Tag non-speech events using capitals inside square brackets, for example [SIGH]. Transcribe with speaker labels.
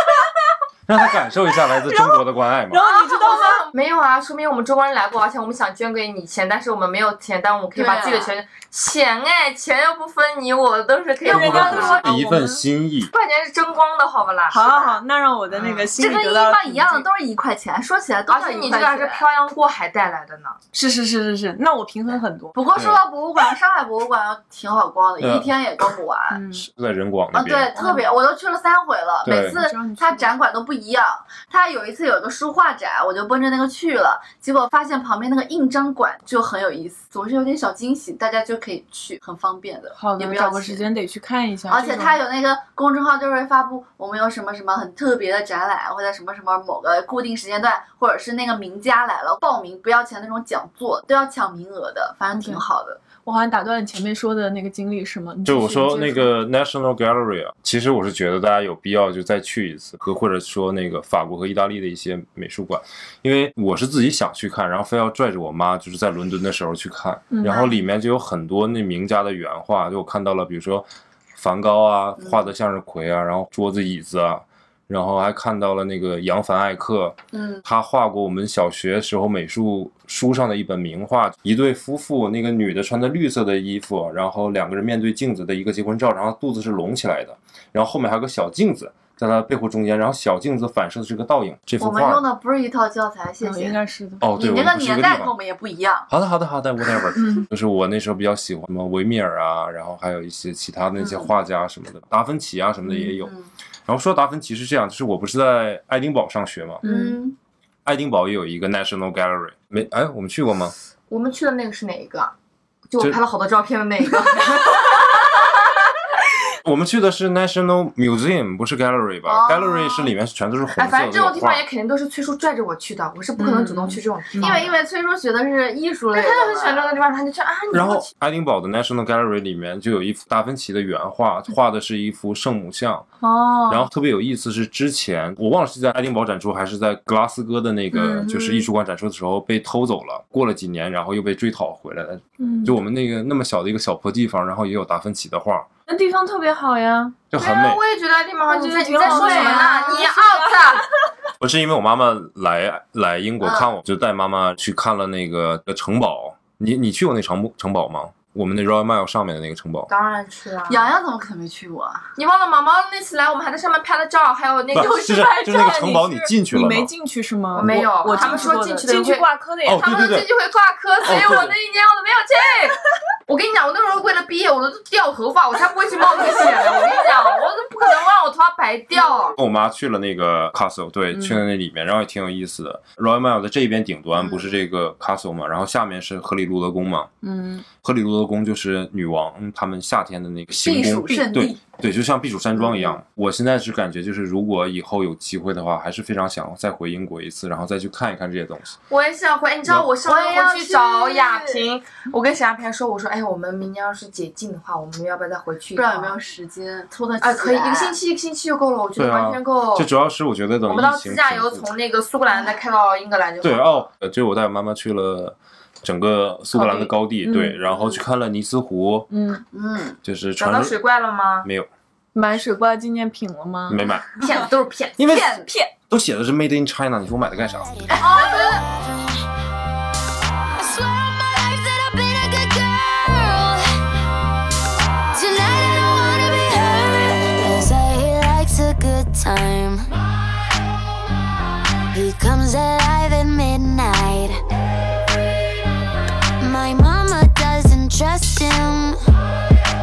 Speaker 1: 让他感受一下来自中国的关爱嘛。
Speaker 2: 然后你知道吗？
Speaker 3: 没有啊，说明我们中国人来过，而且我们想捐给你钱，但是我们没有钱，但我们可以把
Speaker 4: 对啊
Speaker 3: 自己的钱，钱哎，钱又不分你我，都
Speaker 1: 哎
Speaker 3: 是可以
Speaker 1: 啊
Speaker 2: 对
Speaker 3: 互
Speaker 2: 人
Speaker 3: 换
Speaker 2: 家
Speaker 3: 的。
Speaker 2: 都说
Speaker 1: 是一份心意，
Speaker 3: 不然人家是争光的，好不啦？
Speaker 2: 好好
Speaker 3: 是吧嗯
Speaker 2: 好，那让我的那个心
Speaker 4: 这跟
Speaker 2: 里得
Speaker 4: 一
Speaker 2: 到了
Speaker 4: 般一样
Speaker 2: 平
Speaker 4: 的，
Speaker 2: 静啊
Speaker 4: 都是一块钱。说起来都
Speaker 3: 而
Speaker 4: 是
Speaker 3: 且
Speaker 4: 一
Speaker 3: 你
Speaker 4: 块
Speaker 3: 这个还是
Speaker 4: 钱。
Speaker 3: 漂洋过海带来的呢。
Speaker 2: 是是是是是，那我平衡很多。
Speaker 4: 不过说到博物馆，上海博物馆挺好逛的，
Speaker 1: 对
Speaker 4: 一天也逛不完。
Speaker 2: 嗯，
Speaker 1: 是在人广那
Speaker 4: 啊，
Speaker 1: 边。
Speaker 4: 对，特别，我都去了三回了，
Speaker 1: 对
Speaker 4: 每次它展馆都不一样。它有一次有一个书画展，我就奔着那个去了，结果发现旁边那个印章馆就很有意思，总是有点小惊喜，大家就可以去，很方便的，
Speaker 2: 好
Speaker 4: 也
Speaker 2: 的，
Speaker 4: 不
Speaker 2: 找
Speaker 4: 要
Speaker 2: 个
Speaker 4: 钱
Speaker 2: 时。间得去看一下。
Speaker 4: 而且它
Speaker 2: 有
Speaker 4: 有那个公众号就会发布我们有什么什么很特别的展览，或者什么什么某个固定时间段，或者是那个名家来了报名不要钱那种讲座，都要抢名额的，反正挺好的。
Speaker 2: 我好像打断你前面说的那个经历是吗？你
Speaker 1: 就
Speaker 2: 继
Speaker 1: 我
Speaker 2: 续
Speaker 1: 说
Speaker 2: 接
Speaker 1: 那
Speaker 2: 着
Speaker 1: 个 National Gallery 啊，其实我是觉得大家有必要就再去一次，和或者说那个法国和意大利的一些美术馆，因为我是自己想去看，然后非要拽着我妈就是在伦敦的时候去看，
Speaker 2: 嗯
Speaker 1: 然后里面就有很多那名家的原画，就我看到了，比如说梵高啊
Speaker 4: 嗯
Speaker 1: 画的向日葵啊，然后桌子椅子啊。然后还看到了那个扬凡艾克，
Speaker 4: 嗯
Speaker 1: 他画过我们小学时候美术书上的一本名画，一对夫妇，那个女的穿的绿色的衣服，然后两个人面对镜子的一个结婚照，然后肚子是隆起来的，然后后面还有个小镜子在她背后中间，然后小镜子反射的是个倒影。这幅
Speaker 4: 我们用
Speaker 1: 画
Speaker 4: 的不是一套教材，谢
Speaker 2: 嗯
Speaker 4: 谢。
Speaker 2: 应该
Speaker 1: [LAUGHS]
Speaker 2: 是的。
Speaker 1: 哦，
Speaker 4: 你
Speaker 1: 对，我
Speaker 4: 那
Speaker 1: 们
Speaker 4: 个
Speaker 1: 不是一
Speaker 4: 年
Speaker 1: 个
Speaker 4: 代
Speaker 1: 地
Speaker 4: 跟我
Speaker 1: 方。
Speaker 4: 们也不一样。
Speaker 1: 好的，好的，好的
Speaker 2: 嗯
Speaker 1: ，whatever，就是 [LAUGHS] 我那时候比较喜欢什么维米尔啊，然后还有一些其他的那些画家什么的，达芬奇啊什么的也有。
Speaker 4: 嗯
Speaker 1: 然后说达芬奇是这样，就是我不是在爱丁堡上学嘛，
Speaker 2: 嗯，
Speaker 4: 嗯，
Speaker 1: 爱丁堡也有一个 National Gallery，没哎，我们去过吗？
Speaker 3: 我们去的那个是哪一个？就我
Speaker 1: 就
Speaker 3: 拍了好多照片的那一个。
Speaker 1: 我们去的是 National Museum，不是 Gallery 吧、
Speaker 4: 哦
Speaker 1: g a l l e r y 是里面全都是红色
Speaker 3: 哎，
Speaker 1: 的
Speaker 3: 反正这种地方
Speaker 1: 画
Speaker 3: 也肯定都是崔叔拽着我去的，我是不可能主动去这种地方
Speaker 1: 嗯
Speaker 4: 因
Speaker 3: 的。
Speaker 4: 为因为崔叔学的是艺术类的嘛，
Speaker 3: 哎他就很喜欢这种地方，他就说啊，你
Speaker 1: 然
Speaker 3: 要
Speaker 1: 后
Speaker 3: 去
Speaker 1: 爱丁堡的 National Gallery 里面就有一幅达芬奇的原画，
Speaker 3: 嗯
Speaker 1: 画的是一幅圣母像。
Speaker 2: 哦，
Speaker 1: 然后特别有意思是，之前我忘了是在爱丁堡展出还是在格拉斯哥的那个
Speaker 2: 嗯
Speaker 1: 就是艺术馆展出的时候被偷走了，过了几年然后又被追讨回来了。
Speaker 2: 嗯
Speaker 1: 就我们那个那么小的一个小破地方，然后也有达芬奇的画，
Speaker 2: 那地方特别好呀，
Speaker 1: 就很
Speaker 3: 对
Speaker 1: 美
Speaker 3: 啊，。我也觉得地方好，你在
Speaker 2: 我觉得
Speaker 3: 你
Speaker 2: 挺
Speaker 3: 在
Speaker 2: 好
Speaker 3: 说
Speaker 2: 的
Speaker 3: 什么
Speaker 4: 呀
Speaker 3: 呢？你 out！
Speaker 1: 不是因为我妈妈来来英国
Speaker 4: 嗯
Speaker 1: 看我，就带妈妈去看了那个城堡。你你去过那城城堡吗？我们那 Royal Mile 上面的那个城堡。
Speaker 3: 当然去了。
Speaker 4: 洋洋怎么可能没去过啊？
Speaker 3: 你忘了毛毛那次来，我们还在上面拍了照，还有那
Speaker 1: 不
Speaker 3: 个
Speaker 1: 是，就是就是那个城堡，你进去了
Speaker 2: 你
Speaker 1: 吗？
Speaker 2: 没进去是吗？
Speaker 3: 我没有
Speaker 2: 我
Speaker 3: 他们
Speaker 2: 进去
Speaker 3: 说
Speaker 2: 过
Speaker 3: 进
Speaker 2: 的
Speaker 3: 去的
Speaker 2: 进去
Speaker 3: 会
Speaker 2: 挂科的
Speaker 1: 哦
Speaker 2: 呀。
Speaker 3: 他们
Speaker 1: 对对
Speaker 3: 说
Speaker 1: 对
Speaker 3: 进去会挂科，所以
Speaker 1: 哦对对
Speaker 3: 我那一年我都没有去。我跟你讲，我那时候为了毕业，我都掉头发，我才不会去冒那个险呢。我跟你讲，我都不可能让我头发白 [LAUGHS] 掉。
Speaker 1: 跟我妈去了那个 castle，对，
Speaker 2: 嗯
Speaker 1: 去了那里面，然后也挺有意思的。Royal Mile 的这边顶端不是这个 castle 嘛，然后下面是荷里路德宫嘛。
Speaker 2: 嗯，
Speaker 1: 荷里路德宫就是女王他们夏天的那个行
Speaker 4: 避暑
Speaker 1: 宫，
Speaker 4: 胜
Speaker 1: 对
Speaker 4: 地，
Speaker 1: 对，就像避暑山庄一样。
Speaker 3: 嗯
Speaker 1: 我现在是感觉，就是如果以后有机会的话，还是非常想再回英国一次，然后再去看一看这些东西。
Speaker 3: 我也想回，你知道我上
Speaker 4: 我也要
Speaker 3: 回回去找
Speaker 4: 去
Speaker 3: 亚萍，我跟沈亚萍说，我说，哎，我们明年要是解禁的话，我们要不要再回去一
Speaker 4: 不知
Speaker 3: 趟？
Speaker 4: 道有没有时间凑得起
Speaker 3: 哎，可以一
Speaker 4: 来
Speaker 3: 个星期一个星期就够了，我觉得
Speaker 1: 对啊
Speaker 3: 完全够。
Speaker 1: 这主要是我觉得等
Speaker 3: 哦我们到
Speaker 1: 疫情
Speaker 3: 自驾
Speaker 1: 平
Speaker 3: 游
Speaker 1: 复
Speaker 3: 从那个苏格兰再开到英格兰就好
Speaker 1: 对哦，呃就我带我妈妈去了整个苏格兰的高地，
Speaker 2: 高地
Speaker 1: 对，
Speaker 2: 嗯
Speaker 1: 然后去看了尼斯湖，
Speaker 2: 嗯，
Speaker 4: 嗯，
Speaker 1: 就是
Speaker 3: 找
Speaker 1: 传
Speaker 3: 到
Speaker 1: 说
Speaker 3: 水怪了吗？
Speaker 1: 没有
Speaker 2: 买水怪纪念品了吗？
Speaker 1: 没买，
Speaker 3: 骗子都是骗子。
Speaker 1: 因为
Speaker 4: 骗骗
Speaker 1: 都写的是 Made in China，你说我买它干啥？
Speaker 5: I swear on my life that I've been a good girl. Tonight I don't wanna be hurt. Cause I he likes a good time. He comes alive at midnight. My mama doesn't trust him.